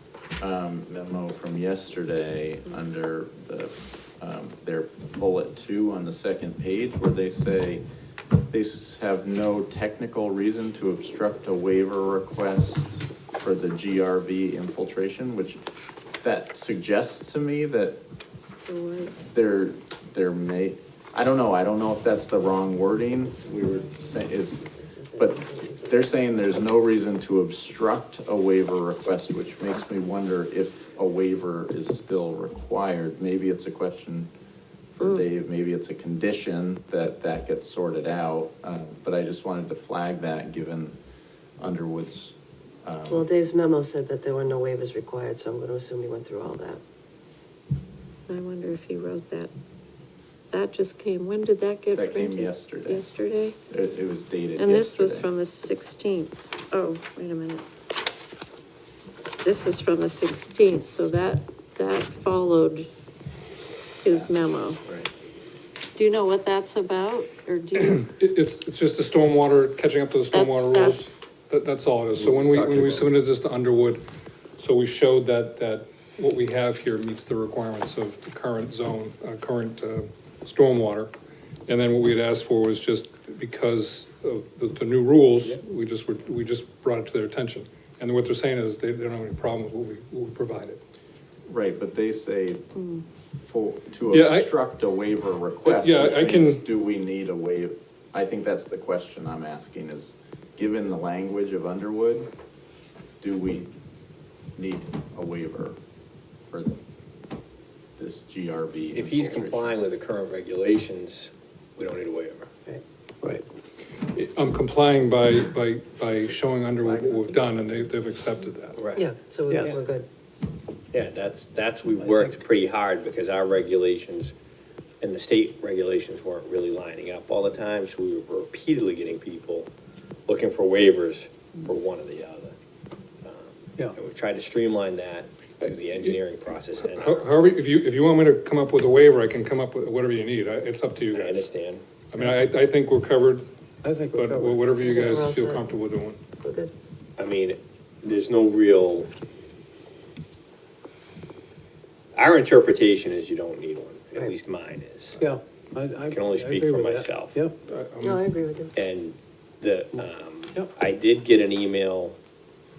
um, memo from yesterday under the, um, their bullet two on the second page where they say they s- have no technical reason to obstruct a waiver request for the GRV infiltration, which that suggests to me that there, there may, I don't know, I don't know if that's the wrong wording, we were saying, is, but they're saying there's no reason to obstruct a waiver request, which makes me wonder if a waiver is still required. Maybe it's a question Hmm. for Dave, maybe it's a condition that that gets sorted out, uh, but I just wanted to flag that, given Underwood's, Well, Dave's memo said that there were no waivers required, so I'm going to assume he went through all that. I wonder if he wrote that. That just came, when did that get That printed? came yesterday. Yesterday? it it was dated And this was yesterday. from the sixteenth. Oh, wait a minute. This is from the sixteenth, so that, that followed his memo. Right. Do you know what that's about, or do you? It, it's, it's just the stormwater, catching up to the That's- stormwater that's- rules. That, that's all it is. So when we, when we submitted this to Underwood, so we showed that, that what we have here meets the requirements of the current zone, uh, current, uh, stormwater. And then what we had asked for was just because of the, the new rules, we just, were- we just brought it to their attention. And what they're saying is they, they don't have any problem with what we, what we provided. Right, but they say for, to Yeah, I- obstruct a waiver request. Yeah, I which means can- Do we need a waiver? I think that's the question I'm asking is, given the language of Underwood, do we need a waiver for this GRB? If he's infiltration? complying with the current regulations, we don't need a waiver. right. I'm complying by, by, by showing Underwood what we've done and they, they've accepted that. Yeah, so we- Yeah. we're good. Yeah, that's, that's, we worked pretty hard because our regulations and the state regulations weren't really lining up all the time, so we were repeatedly getting people looking for waivers for one or the other. Um, Yeah. And we've tried to streamline that through the engineering process and How- However, if you, if you want me to come up with a waiver, I can come up with whatever you need. I- It's up to I you guys. understand. I mean, I, I think we're covered, I think we're but covered. whatever you We're all guys feel set. comfortable doing. We're good. I mean, there's no real. Our interpretation is you don't need one, at Right. least mine is. Yeah. I- I can only I speak agree for with that. myself. Yep, No, I agree with you. And the, um, Yep. I did get an email